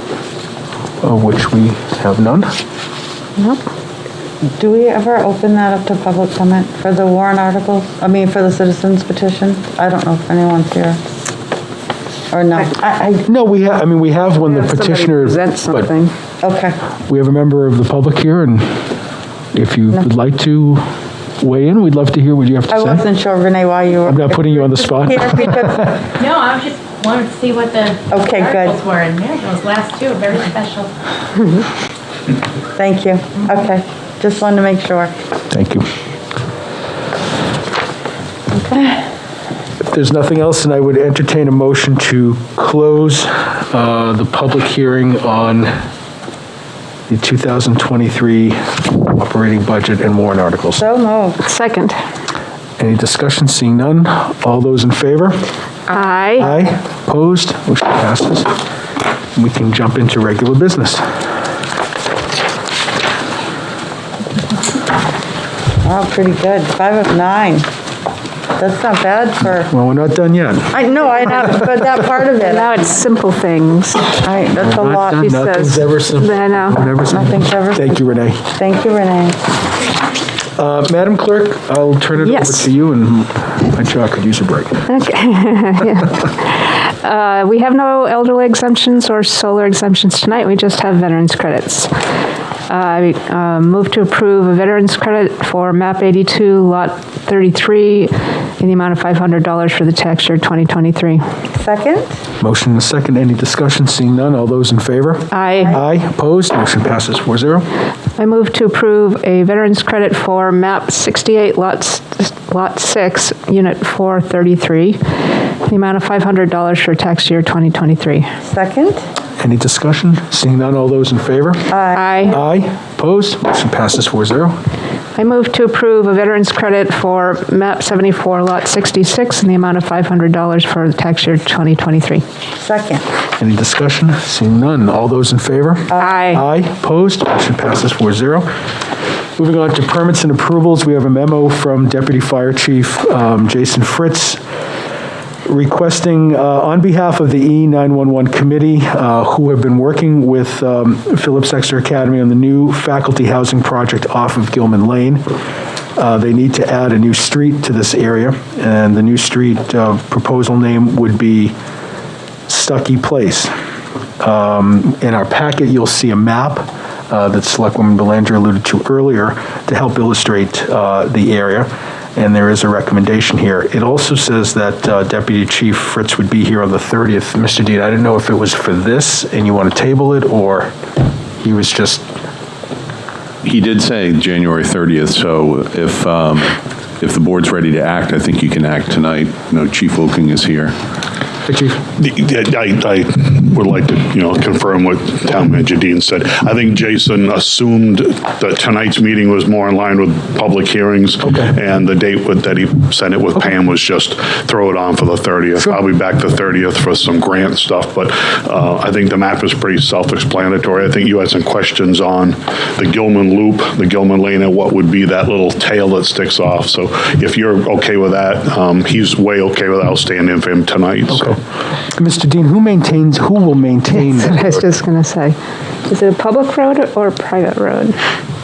of which we have none. Do we ever open that up to public comment for the warrant articles? I mean, for the citizens petition? I don't know if anyone's here. Or not. I, I. No, we have, I mean, we have when the Have somebody petitioner. Present but something. Okay. We have a member of the public here, and if you would like to weigh in, we'd love to hear what you have I to say. wasn't sure, Renee, why you were. I'm not putting you on the spot. Here, because- No, I was just wanted to see what the Okay, good. articles were, and there those last two are very special. Thank you. Okay. Just wanted to make sure. Thank you. If there's nothing else, then I would entertain a motion to close uh, the public hearing on the 2023 operating budget and warrant articles. So moved. Second. Any discussion? Seeing none. All those in favor? Aye. Aye. Opposed? Motion passes. We can jump into regular business. Wow, pretty good. Five of nine. That's not bad for, Well, we're not done yet. I know, I know, but that part of it, Now it's simple things. I, that's a Not lot. done. She Nothing's says- ever simple. I know. Never simple. Nothing's ever Thank you, Renee. Thank you, Renee. Uh, Madam Clerk, I'll turn it over Yes. to you, and my child could use a break. Uh, We have no elderly exemptions or solar exemptions tonight, we just have veterans credits. I uh, move to approve a veterans credit for MAP 82, Lot 33, in the amount of $500 for the tax year 2023. Second? Motion and a second, any discussion? Seeing none, all those in favor? Aye. Aye, opposed, motion passes 4-0. I move to approve a veterans credit for MAP 68, lots- Lot 6, Unit 433, in the amount of $500 for tax year 2023. Second? Any discussion? Seeing none, all those in favor? Aye. Aye, opposed, motion passes 4-0. I move to approve a veteran's credit for MAP 74, Lot 66, in the amount of $500 for the tax year 2023. Second. Any discussion? Seeing none, all those in favor? Aye. Aye, opposed, motion passes 4-0. Moving on to permits and approvals, we have a memo from Deputy Fire Chief um, Jason Fritz requesting, uh, on behalf of the E E911 Committee, uh, who have been working with um, Phillips Exeter Academy on the new faculty housing project off of Gilman Lane, uh, they need to add a new street to this area, and the new street uh, proposal name would be Stuckey Place. Um, In our packet, you'll see a map uh, that Selectwoman Belanger alluded to earlier to help illustrate uh, the area, and there is a recommendation here. It also says that uh, Deputy Chief Fritz would be here on the 30th. Mr. Dean, I didn't know if it was for this and you want to table it, or he was just, He did say January 30th, so if, um, if the board's ready to act, I think you can act tonight. No, Chief Wilking is here. Hey, Chief? I, I would like to, you know, confirm what Town Manager Dean said. I think Jason assumed that tonight's meeting was more in line with public hearings. And the date with- that he sent it with Pam was just throw it on for the 30th. I'll be back the 30th for some grant stuff, but uh, I think the map is pretty self-explanatory. I think you had some questions on the Gilman Loop, the Gilman Lane, and what would be that little tail that sticks off. So if you're okay with that, um, he's way okay with that. I'll stand in for him tonight, so. Mr. Dean, who maintains, who will maintain That's what I that? was just going to say. Is it a public road or a private road?